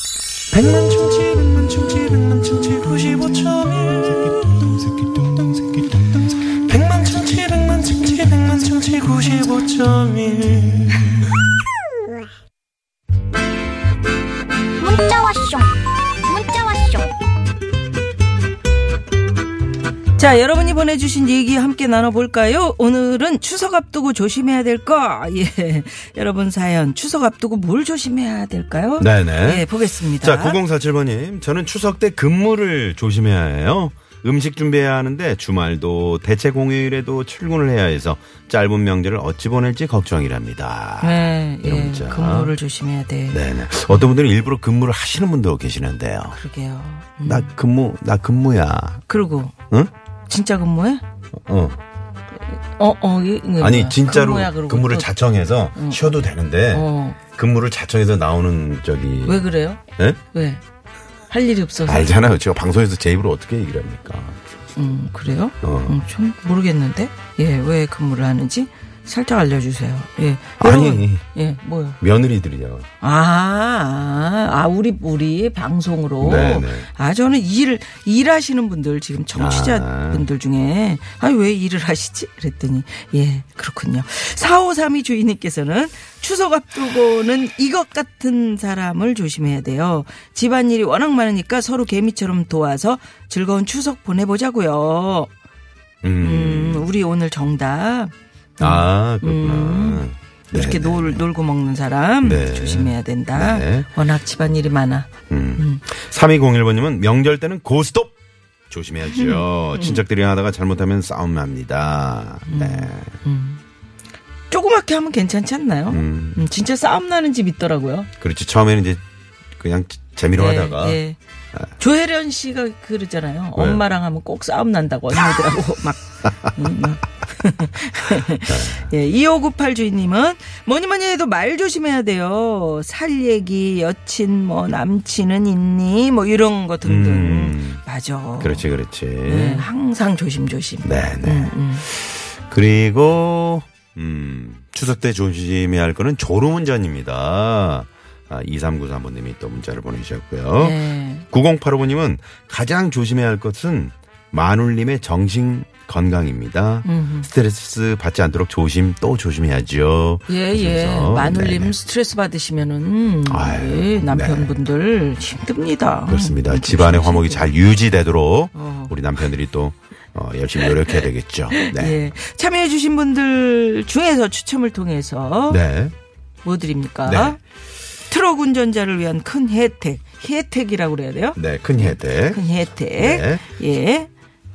백만 충치 백만 충치 백만 충치 95.1 백만 충치 백만 충치 백만 충치 95.1 문자 왔쇼 문자 왔쇼 자, 여러분이 보내주신 얘기 함께 나눠볼까요? 오늘은 추석 앞두고 조심해야 될 거. 예. 여러분 사연, 추석 앞두고 뭘 조심해야 될까요? 네네. 예, 보겠습니다. 자, 9047번님. 저는 추석 때 근무를 조심해야 해요. 음식 준비해야 하는데 주말도 대체 공휴일에도 출근을 해야 해서 짧은 명절을 어찌 보낼지 걱정이랍니다. 네, 이런 예, 문자. 근무를 조심해야 돼. 네네. 어떤 분들은 일부러 근무를 하시는 분도 계시는데요. 그러게요. 나 근무, 나 근무야. 그리고, 응? 진짜 근무해? 어. 어, 어, 이- 이거 아니, 뭐야? 진짜로 근무야, 그러고 근무를 또- 자청해서 쉬어도 되는데 어, 근무를 자청해서 나오는 저기. 왜 그래요? 예? 왜? 할 일이 없어서. 알잖아요. 제가 방송에서 제 입으로 어떻게 얘기를 합니까? 음, 그래요? 어. 음, 좀 모르겠는데. 예, 왜 근무를 하는지 살짝 알려주세요. 예. 아니. 여러분, 예, 뭐요? 며느리들이요. 아, 아, 우리, 우리 방송으로. 네네. 아, 저는 일, 일하시는 분들, 지금 청취자분들 아. 중에, 아니, 왜 일을 하시지? 그랬더니, 예, 그렇군요. 4532 주인님께서는 추석 앞두고는 이것 같은 사람을 조심해야 돼요. 집안일이 워낙 많으니까 서로 개미처럼 도와서 즐거운 추석 보내보자고요. 음. 음, 우리 오늘 정답. 아, 그렇구나. 음. 이렇게 네네. 놀, 놀고 먹는 사람 네. 조심해야 된다. 네. 워낙 집안일이 많아. 음. 3201번님은 명절 때는 고스톱! 조심해야죠. 친척들이 하다가 잘못하면 싸움 납니다. 네. 조그맣게 하면 괜찮지 않나요? 음, 진짜 싸움 나는 집 있더라고요. 그렇지. 그렇죠. 처음에는 이제 그냥 재미로 예, 하다가. 아. 네. 예. 조혜련 씨가 그러잖아요. 엄마랑 하면 꼭 싸움 난다고 아. 언니들하고 막. 음, 막. 예, 2598 주인님은 뭐니 뭐니 해도 말 조심해야 돼요. 살 얘기, 여친, 뭐, 남친은 있니? 뭐, 이런 거 등등. 음. 맞아. 그렇지, 그렇지. 예, 네, 항상 조심조심. 음, 네. 그리고, 음, 추석 때 조심해야 할 거는 졸음운전입니다. 아, 2393번님이 또 문자를 보내주셨고요. 예. 9085번님은 가장 조심해야 할 것은 마눌님의 정신 건강입니다. 스트레스 받지 않도록 조심 또 조심해야죠. 예, 예. 하시면서. 마눌님 네네. 스트레스 받으시면은 아유, 네. 예, 남편분들 힘듭니다. 그렇습니다. 집안의 화목이 잘 유지되도록 어. 우리 남편들이 또 어, 열심히 노력해야 되겠죠. 네. 예. 참여해주신 분들 중에서 추첨을 통해서 네. 뭐 드립니까? 네. 트럭 운전자를 위한 큰 혜택. 혜택이라고 그래야 돼요? 네. 큰 혜택. 큰 혜택. 네. 예.